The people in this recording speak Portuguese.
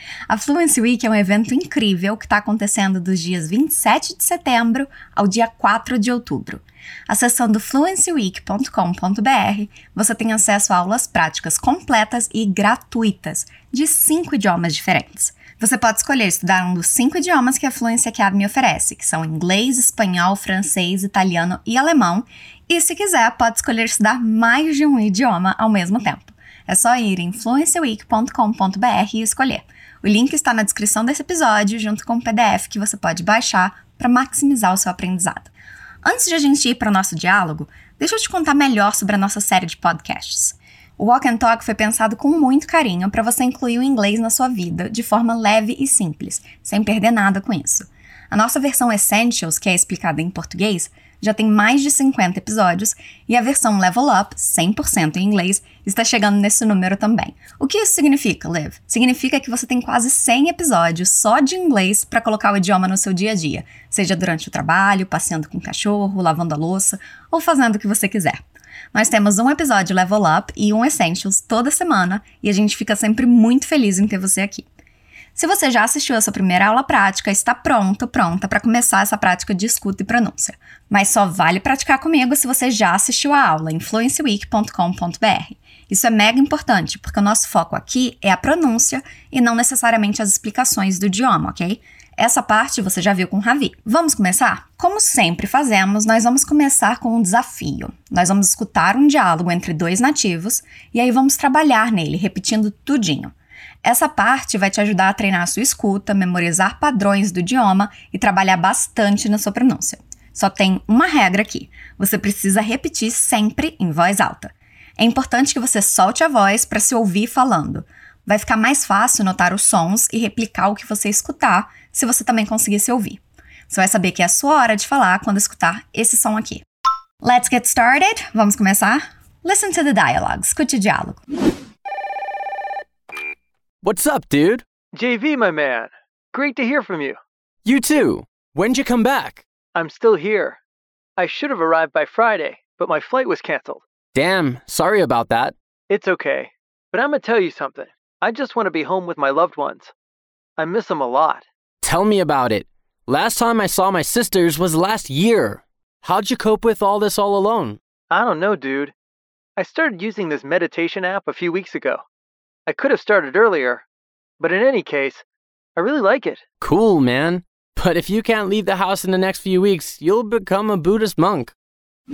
A Fluency Week é um evento incrível que está acontecendo dos dias 27 de setembro ao dia 4 de outubro. Acessando fluencyweek.com.br, você tem acesso a aulas práticas completas e gratuitas de cinco idiomas diferentes. Você pode escolher estudar um dos cinco idiomas que a Fluency Academy oferece, que são inglês, espanhol, francês, italiano e alemão, e se quiser, pode escolher estudar mais de um idioma ao mesmo tempo. É só ir em fluencyweek.com.br e escolher. O link está na descrição desse episódio, junto com o PDF que você pode baixar para maximizar o seu aprendizado. Antes de a gente ir para o nosso diálogo, deixa eu te contar melhor sobre a nossa série de podcasts. O Walk and Talk foi pensado com muito carinho para você incluir o inglês na sua vida de forma leve e simples, sem perder nada com isso. A nossa versão Essentials, que é explicada em português, já tem mais de 50 episódios e a versão Level Up, 100% em inglês, está chegando nesse número também. O que isso significa, Liv? Significa que você tem quase 100 episódios só de inglês para colocar o idioma no seu dia a dia, seja durante o trabalho, passeando com o cachorro, lavando a louça ou fazendo o que você quiser. Nós temos um episódio Level Up e um Essentials toda semana e a gente fica sempre muito feliz em ter você aqui. Se você já assistiu a sua primeira aula prática, está pronto, pronta para começar essa prática de escuta e pronúncia. Mas só vale praticar comigo se você já assistiu a aula em fluencyweek.com.br. Isso é mega importante, porque o nosso foco aqui é a pronúncia e não necessariamente as explicações do idioma, ok? Essa parte você já viu com o Ravi. Vamos começar? Como sempre fazemos, nós vamos começar com um desafio. Nós vamos escutar um diálogo entre dois nativos e aí vamos trabalhar nele, repetindo tudinho. Essa parte vai te ajudar a treinar a sua escuta, memorizar padrões do idioma e trabalhar bastante na sua pronúncia. Só tem uma regra aqui: você precisa repetir sempre em voz alta. É importante que você solte a voz para se ouvir falando. Vai ficar mais fácil notar os sons e replicar o que você escutar se você também conseguir se ouvir. Você vai saber que é a sua hora de falar quando escutar esse som aqui. Let's get started. Vamos começar? Listen to the dialogue. Escute o diálogo. What's up, dude? JV, my man. Great to hear from you. You too. When'd you come back? I'm still here. I should have arrived by Friday, but my flight was canceled. Damn, sorry about that. It's okay. But I'm gonna tell you something. I just want to be home with my loved ones. I miss them a lot. Tell me about it. Last time I saw my sisters was last year. How'd you cope with all this all alone? I don't know, dude. I started using this meditation app a few weeks ago. I could have started earlier, but in any case, I really like it. Cool, man. But if you can't leave the house in the next few weeks, you'll become a Buddhist monk.